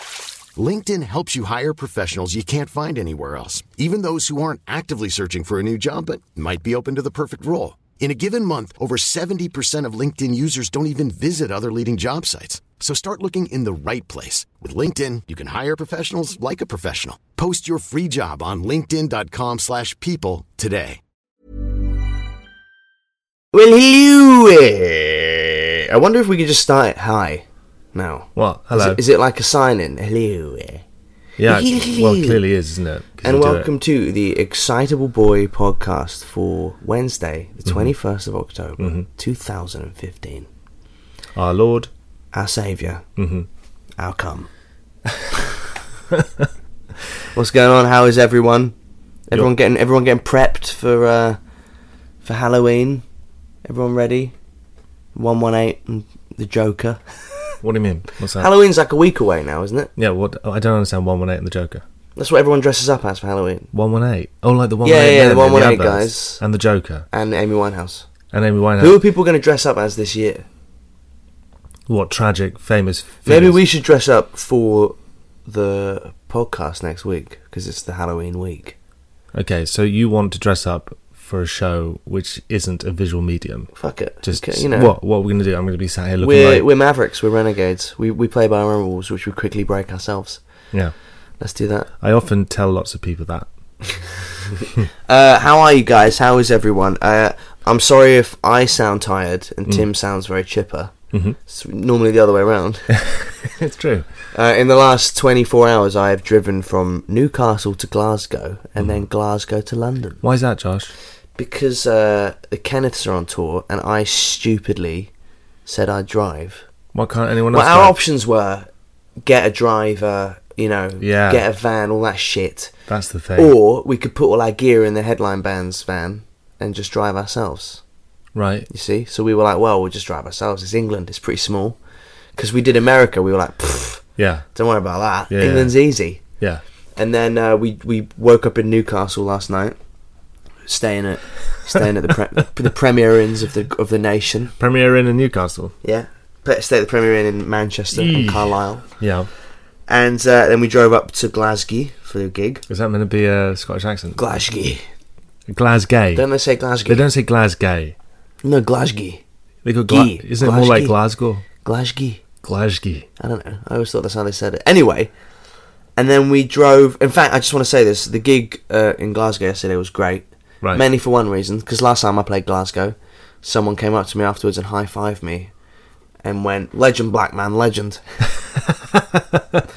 LinkedIn helps you hire professionals you can't find anywhere else, even those who aren't actively searching for a new job but might be open to the perfect role. In a given month, over 70% of LinkedIn users don't even visit other leading job sites. So start looking in the right place. With LinkedIn, you can hire professionals like a professional. Post your free job on linkedin.com slash people today. Well, hello. eh. I wonder if we could just start it high now. What? Is Hello. it, is it like a sign in? Hello. eh. yeah. well, it clearly is, isn't it? 'Cause And you do it. welcome to the Excitable Boy podcast for Wednesday, Mm-hmm. the 21st of October, 2015. Our Lord. Our Saviour, hmm our come. What's going on? How is everyone? Everyone getting everyone getting prepped for uh, for Halloween. Everyone ready? One one eight and the Joker. What do you mean? What's that? Halloween's like a week away now, isn't it? Yeah. What? oh, I don't understand. One one eight and the Joker. That's what everyone dresses up as for Halloween. One one eight. Oh, like the one. Yeah, yeah, yeah, the the 118 adverts. guys. And the Joker. And Amy Winehouse. And Amy Winehouse. Who are people going to dress up as this year? What tragic, famous? Maybe figures. we should dress up for the podcast next week because it's the Halloween week. Okay, so you want to dress up for a show which isn't a visual medium? Fuck it. Just Okay, you know. what? What are we going to do? I'm going to be sat here looking We're, like we're mavericks. We're renegades. We we play by our own rules, which we quickly break ourselves. yeah. Let's do that. I often tell lots of people that. Uh, how are you guys? How is everyone? Uh, I'm sorry if I sound tired Mm. and Tim sounds very chipper. Mm-hmm. It's normally the other way around. it's true. uh, in the last 24 hours, I have driven from Newcastle to Glasgow and then Glasgow to London Why is that, Josh? Hmm. because uh, the Kenneths are on tour and I stupidly said I'd drive. Why can't anyone Well, else? our drive? options were get a driver, you know, Yeah. get a van, all that shit. That's the thing. Or we could put all our gear in the headline band's van and just drive ourselves. Right. You see? So we were like, well, we'll just drive ourselves. It's England. It's pretty small. Because we did America, we were like, "Pfft, Yeah. don't worry about that. Yeah. England's easy. Yeah. And then uh, we we woke up in Newcastle last night, staying at staying at the pre- the Premier Inns of the of the nation. Premier Inn in Newcastle. Yeah, Pe- stay at the Premier Inn in Manchester and Eesh. Carlisle, Yeah. and uh, then we drove up to Glasgow for the gig. Is that meant to be a Scottish accent? Glasgow. Glasgow. Don't they say Glasgow? They don't say Glasgow. No, Glasgow. They go Gla- Gee, Isn't it more like Glasgow? Glasgow. Glasgow. I don't know. I always thought that's how they said it. Anyway, and then we drove. In fact, I just want to say this: the gig uh, in Glasgow yesterday was great. Right. Mainly for one reason, because last time I played Glasgow, someone came up to me afterwards and high fived me, and went "Legend, black man, legend,"